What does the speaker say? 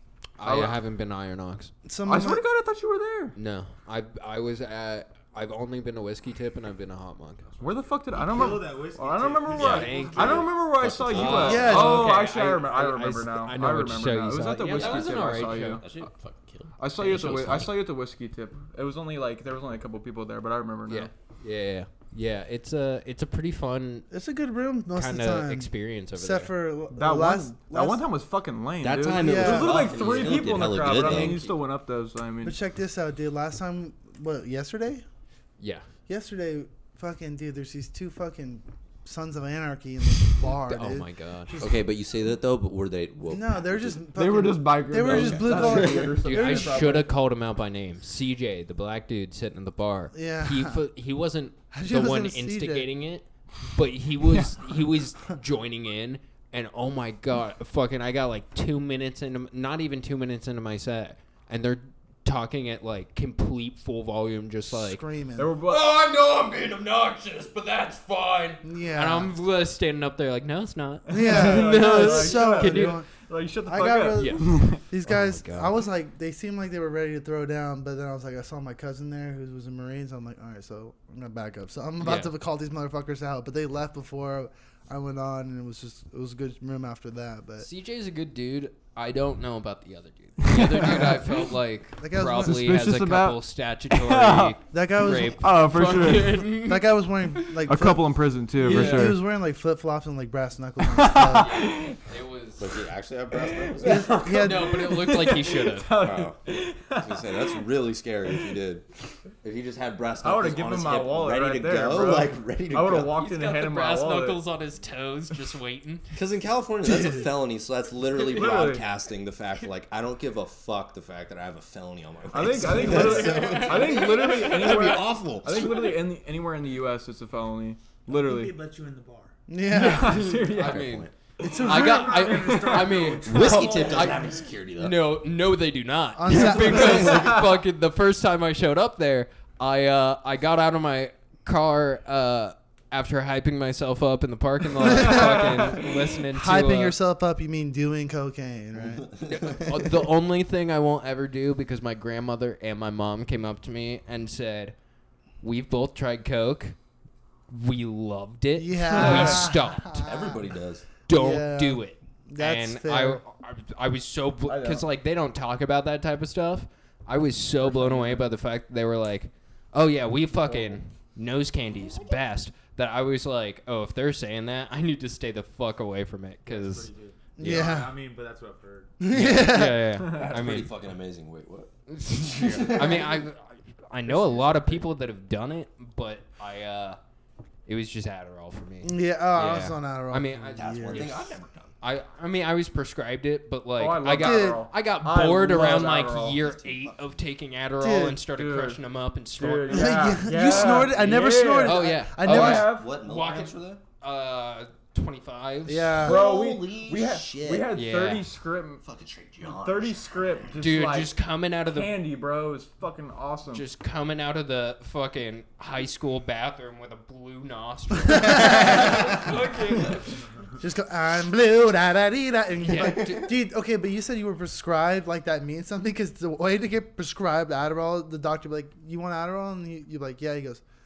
I Oh. haven't been to Iron Ox. Some I of swear my- to God, I thought you were there. No, I I was at. I've only been to Whiskey Tip and I've been to Hot Monk. Where the fuck did I don't Kill remember? that whiskey I don't tape. remember Yeah, where. I, thank I don't you. remember where I saw you Ah. at. Yeah, oh, okay, actually, I, I- remember. I, I- I remember s- now. I know what remember show now. you It was saw. at the Yeah, that whiskey was an tip. I alright saw show. you. That I saw you at the show was whi- I funny. saw you at the whiskey tip. It was only like there was only a couple people there, but I remember now. Yeah, yeah, yeah. yeah it's a it's a pretty fun It's a good room most kind of the time, of experience over except there. for l- That last, one that one last- time was fucking lame. That dude. time it there was was literally rough, like and you three still did people in the hella crowd, good, but I mean though. you still went up though. So I mean, But check this out, dude. Last time, what? Yesterday? yeah. Yesterday, fucking dude. There's these two fucking sons of anarchy in this bar. oh dude. my god. Okay, but you say that though, but were they? Well, No, they're just. they were fucking- just bikers. They were though. just blue That's collar. weird or something. Dude, I should have called him out by name. CJ, the black dude sitting in the bar. Yeah. He fu- he wasn't How'd you the know one his name was CJ? instigating it, but he was he was joining in. And oh my god, fucking! I got like two minutes into not even two minutes into my set, and they're talking at like complete full volume, just like screaming. They were bl- Oh, I know I'm being obnoxious, but that's fine. Yeah. And I'm uh, standing up there like, no, it's not. yeah, No, it's like, so shut up, dude. annoying. like shut the I fuck got up. really, these guys. Oh God. I was like, they seemed like they were ready to throw down, but then I was like, I saw my cousin there who was in Marines. I'm like, all right, so I'm gonna back up. So I'm about Yeah. to call these motherfuckers out, but they left before I went on, and it was just it was a good room after that. But CJ's a good dude. I don't know about the other dude. The other dude I felt like That guy was probably has Suspicious a about- couple statutory that guy was rape. Oh, for sure. fucking- that guy was wearing like A flip- couple in prison too, He, for he sure. was wearing like flip flops and like brass knuckles. On his toe. It was. Does he actually have brass knuckles? He had- No, but it looked like he should have. Wow. I was gonna say that's really scary if you did. If you just had brass I knuckles would've on given his him my hip, wallet ready right to there, go, bro. like ready to I would have go. walked in and handed my wallet. on his toes, just waiting. Because in California, that's a felony, so that's literally Literally. broadcasting the fact, like, I don't give a fuck the fact that I have a felony on my I record. think I think literally, I think literally that'd be anywhere awful. I think literally any, anywhere in the U.S. it's a felony. They Literally. let you in the bar. yeah, I yeah. mean, it's a I real- got. I, I mean, Whiskey tip doesn't I- have any security though. No, no, they do not. On Sa- because fucking the first time I showed up there, I uh, I got out of my car uh, after hyping myself up in the parking lot, fucking listening to hyping uh, yourself up. You mean doing cocaine, right? uh, the only thing I won't ever do because my grandmother and my mom came up to me and said, "We've both tried coke." We loved it. Yeah. We stopped. Everybody does. Don't Yeah. do it. That's and fair. I, I, I was so I know. because like they don't talk about that type of stuff. I was so blown away by the fact that they were like, "Oh yeah, we fucking nose candies best." That I was like, "Oh, if they're saying that, I need to stay the fuck away from it." Because yeah. I mean, but that's what I've heard. yeah, yeah, yeah. I Pretty mean, fucking amazing. Wait, what? I mean, I I know a lot of people that have done it, but I uh, it was just Adderall for me. Yeah, oh, I Yeah. was on Adderall. I mean, for I- That's one years. thing I've never done. I I mean I was prescribed it, but like Oh, I I, love got Adderall. I got I bored love around Adderall. like year eight of taking Adderall Dude. and started Dude. crushing them up and snorting. Dude, them. yeah, You yeah, snorted? I never snorted. Oh yeah, I Oh, never- I yeah. have. What Walking- milligrams were there? uh twenty five. Yeah. Bro, we, Holy we had shit. we had Yeah. 30 script Fucking straight John. 30 script just dude, like just coming out of the candy, bro. It was fucking awesome. just coming out of the fucking high school bathroom with a blue nostril. Fucking- Just go, I'm blue, da da dee da. And you're Yeah, like, dude, okay, but you said you were prescribed, like that means something? Because the way to get prescribed Adderall, the doctor be like, You want Adderall? And you, you're like, Yeah. He goes,